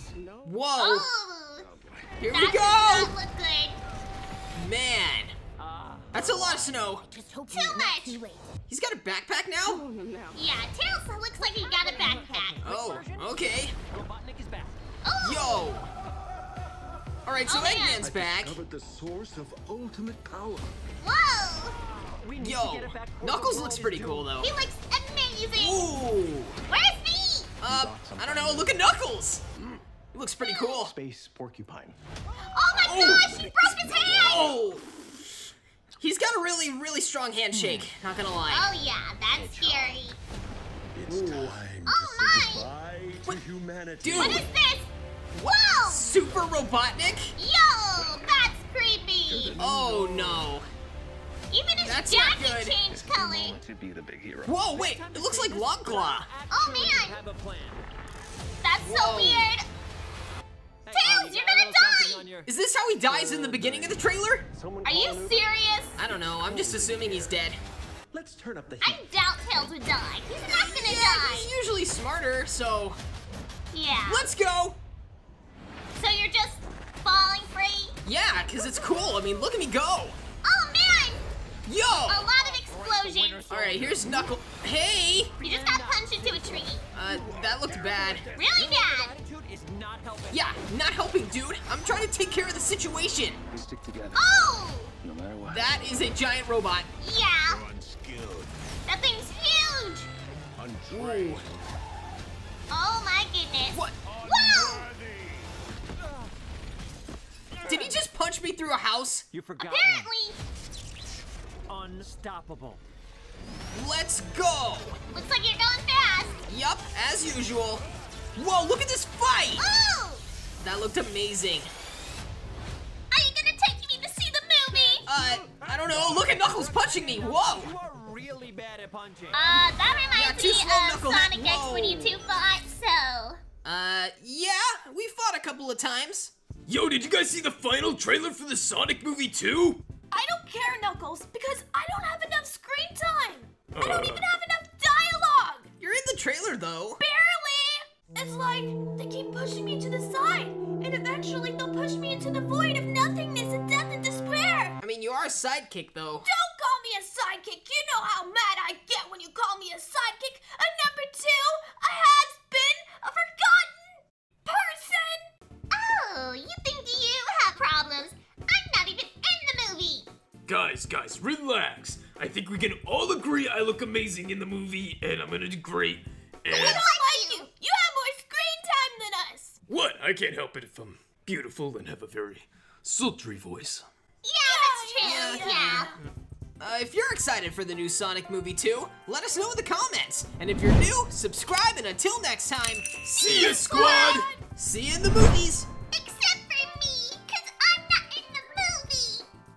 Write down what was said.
Whoa, Oh. here we go! look good. Man, that's a lot of snow. Too much. He's got a backpack now? Yeah, Tails looks like he got a backpack. Yo. Alright, so Oh, man. Eggman's back. Discovered the source of ultimate power. Whoa. We need to Yo, get back Knuckles looks pretty cool though. He looks amazing. Ooh. Where's me? Uh, I don't know, look at Knuckles. He looks pretty cool. Space porcupine. Oh my Oh. gosh, he broke his hand. Oh. He's got a really, really strong handshake, not gonna lie. Oh yeah, that's scary. It's time Oh, to my. to humanity. Dude. What is this? Whoa! Super Robotnik? Yo, that's creepy. Oh no. Even his That's not jacket good. changed color. To be the big hero. Whoa, wait, it looks like Longclaw. Oh man, Have a plan. that's so weird. Hey, Tails, you you're gonna die. Is this how he dies in the beginning of the trailer? Are you serious? I don't know, I'm just assuming he's dead. Let's turn up the heat. I doubt Tails would die. He's not gonna Yeah, die. he's usually smarter, so Yeah. let's go. So you're just falling free? Yeah, because it's cool. I mean, look at me go. Oh man, Yo! a lot of explosions. All right, here's Knuckle. Hey! You just got punched into a tree. Uh, that looked bad. Really bad. Attitude is not helping. Yeah, not helping, dude. I'm trying to take care of the situation. We stick together, Oh, no matter what. That is a giant robot. yeah. Unskilled. That thing's huge. Ooh. Through a house? You forgot Apparently, one. Unstoppable. Let's go. looks like you're going fast. Yup, as usual. Whoa, look at this fight. Oh! That looked amazing. Are you gonna take me to see the movie? Uh, I don't know. Look at Knuckles punching me. Whoa. You are really bad at punching. Uh, that reminds Yeah, too me slow, of Knucklehead. Sonic X when you two fought, so. Uh, yeah, we fought a couple of times. Yo, did you guys see the final trailer for the Sonic movie 2? I don't care, Knuckles, because I don't have enough screen time. I don't Uh. even have enough dialogue. You're in the trailer, though. Barely. It's like they keep pushing me to the side, and eventually they'll push me into the void of nothingness and death and despair. I mean, you are a sidekick, though. Don't call me a sidekick. You know how mad I get when you call me a sidekick. And number two, I has-been, Guys, guys, relax. I think we can all agree I look amazing in the movie, and I'm gonna do great. I And don't like you. You have more screen time than us. what? I can't help it if I'm beautiful and have a very sultry voice. Yeah, that's true. Yeah. Uh, if you're excited for the new Sonic movie 2, let us know in the comments. And if you're new, subscribe, and until next time, See ya, squad! see you in the movies.